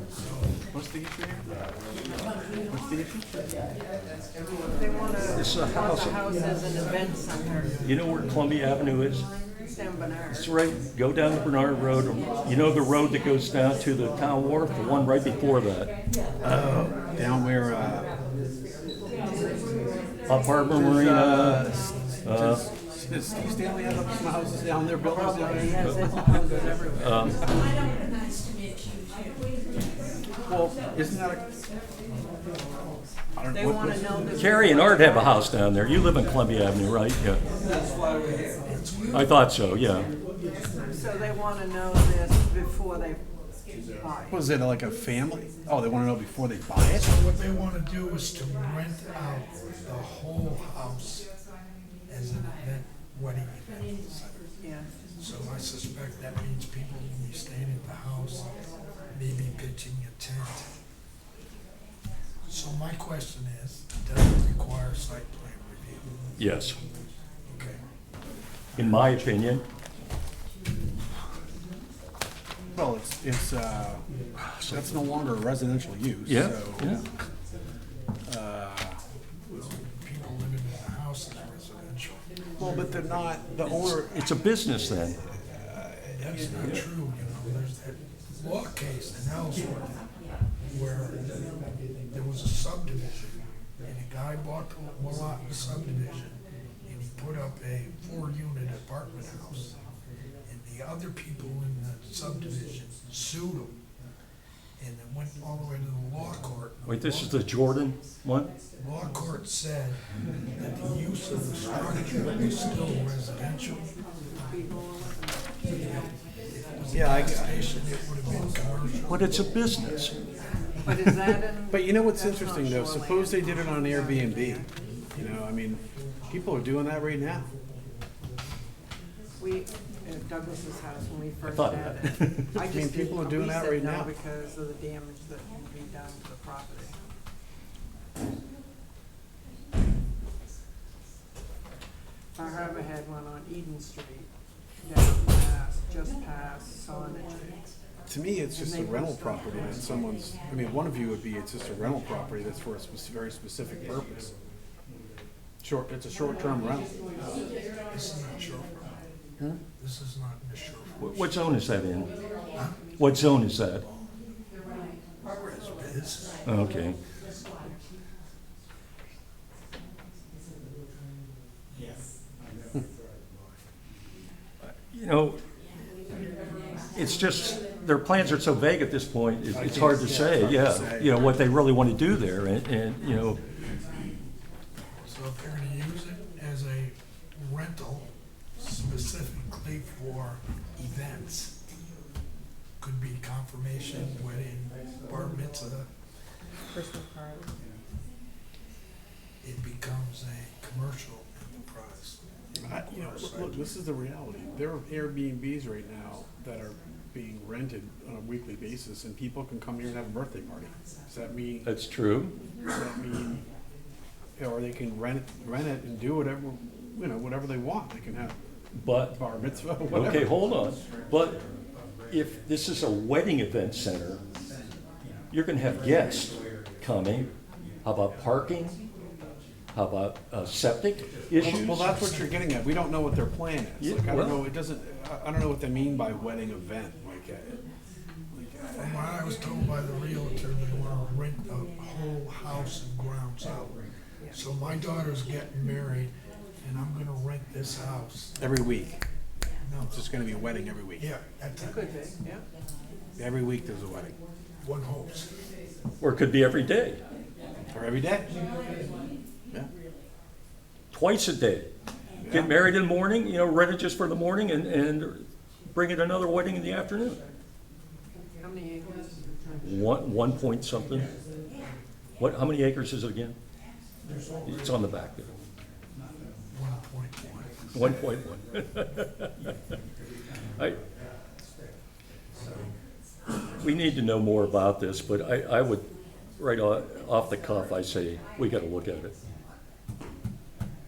They want to, It's a house. the house as an event center, You know where Columbia Avenue is? San Bernard. It's right, go down the Bernard Road, you know the road that goes down to the town wharf, the one right before that? Down where, uh, Up Harbor uh, Marina, uh, does does Steve Stanley have some houses down there, buildings down He there? has his houses everywhere. Well, isn't that a? I don't They know. want to what- know this. Carrie and Art have a house down there. You live in Columbia Avenue, right? Yeah. I thought so, yeah. So they want to know this before they buy. what Was it like a family? Oh, they want to know before they buy it? What they want to do is to rent out the whole house as an event, wedding event. Yeah, So I suspect that means people will be staying at the house, maybe pitching a tent. So my question is, does it require site plan review? Yes, Okay. in my opinion. Well, it's, it's, uh, that's no longer a residential use, Yeah, so. yeah. Uh, People living in the house is residential. Well, but they're not, the owner, It's a business then. That's not true, you know, there's that law case in Ellsworth where there was a subdivision, and a guy bought the lot in the subdivision, and he put up a four-unit apartment house. And the other people in the subdivision sued him, and it went all the way to the law court. Wait, this is the Jordan one? Law court said that the use of the structure was still residential, yeah, I, and it would have been commercial. But it's a business. but is that in? but you know what's that's not interesting though, shoreline. suppose they did it on Airbnb, you know, I mean, people are doing that right now. We, at Douglas's house, when we first thought had of it. I mean, just people are didn't- doing we that said right no now. Because of the damage that can be done to the property. Bar Harbor had one on Eden Street, down past, just past Sonnet. To me, it's just a rental property that someone's, I mean, one of you would be, it's just a rental property that's for a spec- very specific purpose. Short, it's a short-term rental. This is not Sherwood. This is not in the Sherwood. Wh- What zone is that in? What zone is that? This is Okay. You know, it's just, their plans are so vague at this point, it- it's hard to say, yeah, you know, what they really want to do there, and, and, you know, So if they're gonna use it as a rental specifically for events, could be confirmation, wedding, bar mitzvah, Crystal Park. it becomes a commercial enterprise. I- You know, look- look, this is the reality. There are Airbnbs right now that are being rented on a weekly basis, and people can come here and have a birthday party. Does that mean, does that's true. that mean, or they can rent, rent it and do whatever, you know, whatever they want. They can have But bar mitzvah, Okay, whatever. hold on. But if this is a wedding event center, you're gonna have guests coming. How about parking? How about uh, septic Well, issues? well, that's what you're getting at. We don't know what their plan is. Yeah, Like, I well- don't know, it doesn't, I- I don't know what they mean by wedding event, like, uh, From what I was told by the realtor, they wanna rent the whole house and grounds out. So my daughter's getting married, and I'm gonna rent this house. every week. No, It's just gonna be a wedding every week. yeah, that's it. Could be, yeah. Every week there's a wedding, One hopes. Or it could be every day, or every day. Yeah. twice a day. Yeah. Get married in the morning, you know, rent it just for the morning and, and bring it another wedding in the afternoon. How many acres? One, one point something. What, how many acres is it again? It's on the back there, One point one. one point one. I, we need to know more about this, but I, I would, right o- off the cuff, I say, we gotta look at it.